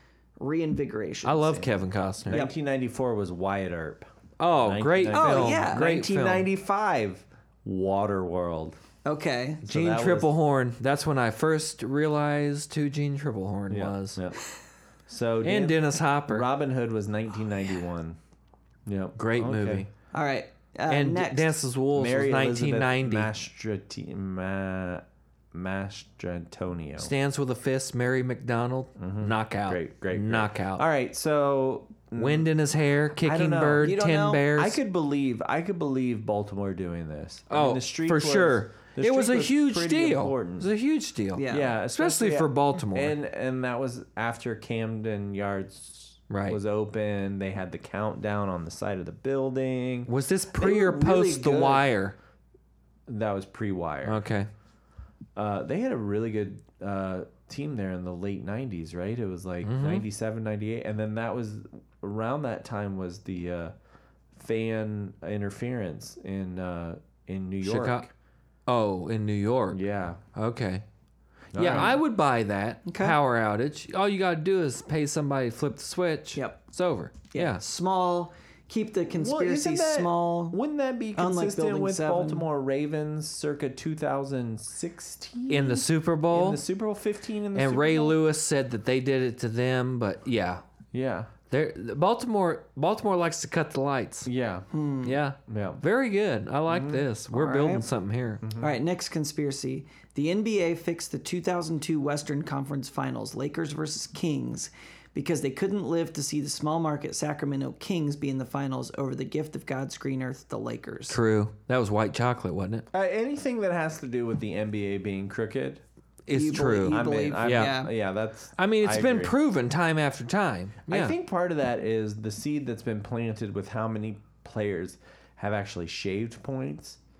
reinvigoration. I love Kevin Costner. 1994 was Wyatt Earp Oh, great 1995. film. Oh, yeah. Great film. 1995 Waterworld Okay. So Gene that was- Triplehorn. That's when I first realized who Gene Triplehorn was. yeah. So Dan- and Dennis Hopper. Robin Hood was 1991. Yep. Great Okay. movie. All right. Uh, And next. Dances with Wolves Mary was Elizabeth 1990. Mastrati- Ma- Mastrantonio. Stands with a fist. Mary McDonald. Knockout. Mm-hmm. Great, great, great. Knockout. All right, so Wind in his hair. I Kicking don't know. bird. You don't Ten know? bears. I could believe I could believe Baltimore doing this. I Oh, mean, the streak for was- sure. the It was streak a huge pretty deal. important. It was a huge deal. Yeah. yeah, Especially for Baltimore. And and that was after Camden Yards Right. was open. They had the countdown on the side of the building. was this They pre were or really post The good. Wire? That was pre-wire. Okay. Uh, they had a really good uh, team there in the late 90s, right? It was like Mm-hmm. 97, 98. And then that was around that time was the uh, fan interference in uh, in New York. Chicago. Oh, in New York. Yeah. Okay. yeah, I would buy that power outage. All you gotta do is pay somebody to flip the switch. Yep. It's over. Yeah. Small. Keep the conspiracy small. Wouldn't that be Unlike consistent Building with Seven. Baltimore Ravens circa 2016? In the Super Bowl. In the Super Bowl 15 in the and Super Ray Bowl? Lewis said that they did it to them, but yeah. Yeah. They're, Baltimore Baltimore likes to cut the lights. Yeah. Yeah. Mm. Yeah. Mm. Very good. I like this. We're All building right. something here. All right, next conspiracy. The NBA fixed the 2002 Western Conference Finals, Lakers versus Kings, because they couldn't live to see the small market Sacramento Kings be in the finals over the gift of God's green earth, the Lakers. True. That was white chocolate, wasn't it? Uh, anything that has to do with the NBA being crooked, It's You believe- true. you I'm in. believe- I'm- yeah. yeah. That's. I mean, it's I been agree. proven time after time. Yeah. I think part of that is the seed that's been planted with how many players have actually shaved points.